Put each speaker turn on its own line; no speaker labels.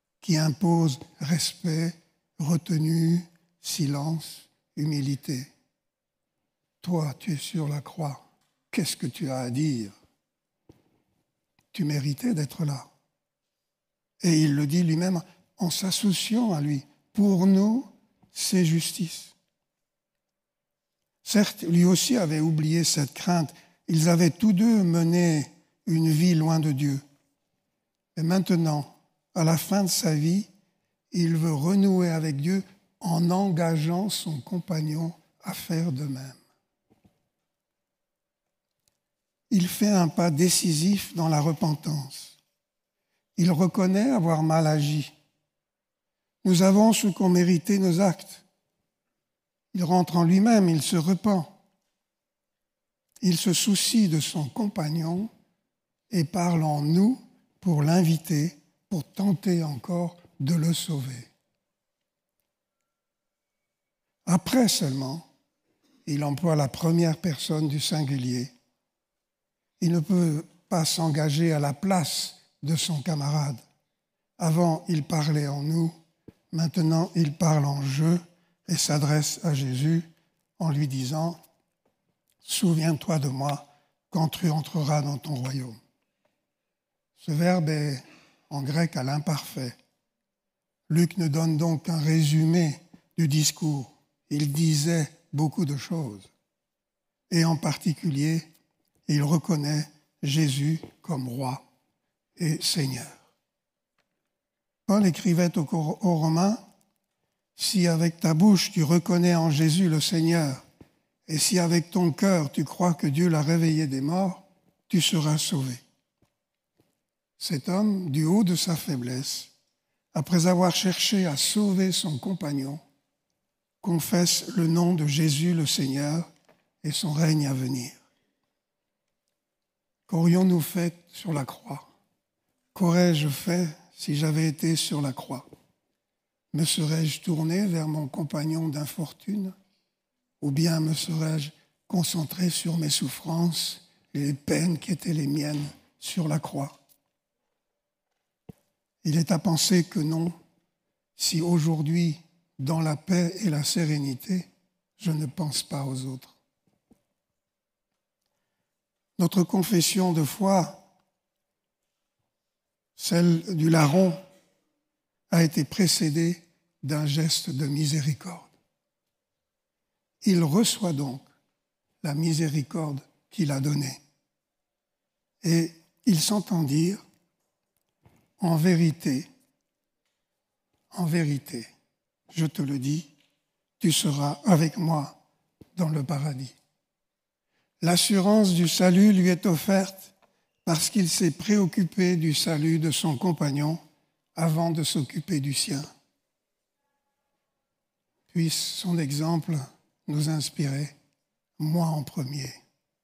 qui impose respect, retenue, silence, humilité. Toi, tu es sur la croix Qu'est-ce que tu as à dire? Tu méritais d'être là. Et il le dit lui-même en s'associant à lui. Pour nous, c'est justice. Certes, lui aussi avait oublié cette crainte. Ils avaient tous deux mené une vie loin de Dieu. Et maintenant, à la fin de sa vie, il veut renouer avec Dieu en engageant son compagnon à faire de même il fait un pas décisif dans la repentance. Il reconnaît avoir mal agi. Nous avons ce qu'ont mérité nos actes. Il rentre en lui-même, il se repent. Il se soucie de son compagnon et parle en nous pour l'inviter, pour tenter encore de le sauver. Après seulement, il emploie la première personne du singulier il ne peut pas s'engager à la place de son camarade. Avant, il parlait en nous, maintenant, il parle en je et s'adresse à Jésus en lui disant, Souviens-toi de moi quand tu entreras dans ton royaume. Ce verbe est en grec à l'imparfait. Luc ne donne donc qu'un résumé du discours. Il disait beaucoup de choses, et en particulier il reconnaît Jésus comme roi et Seigneur. Paul écrivait aux, Romains, si avec ta bouche tu reconnais en Jésus le Seigneur, et si avec ton cœur tu crois que Dieu l'a réveillé des morts, tu seras sauvé. Cet homme, du haut de sa faiblesse, après avoir cherché à sauver son compagnon, confesse le nom de Jésus le Seigneur et son règne à venir. Qu'aurions-nous fait sur la croix? Qu'aurais-je fait si j'avais été sur la croix? Me serais-je tourné vers mon compagnon d'infortune? Ou bien me serais-je concentré sur mes souffrances et les peines qui étaient les miennes sur la croix? Il est à penser que non, si aujourd'hui dans la paix et la sérénité, je ne pense pas aux autres. Notre confession de foi, celle du larron, a été précédée d'un geste de miséricorde. Il reçoit donc la miséricorde qu'il a donnée. Et il s'entend dire, en vérité, en vérité, je te le dis, tu seras avec moi dans le paradis. L'assurance du salut lui est offerte parce qu'il s'est préoccupé du salut de son compagnon avant de s'occuper du sien. Puisse son exemple nous inspirer, moi en premier.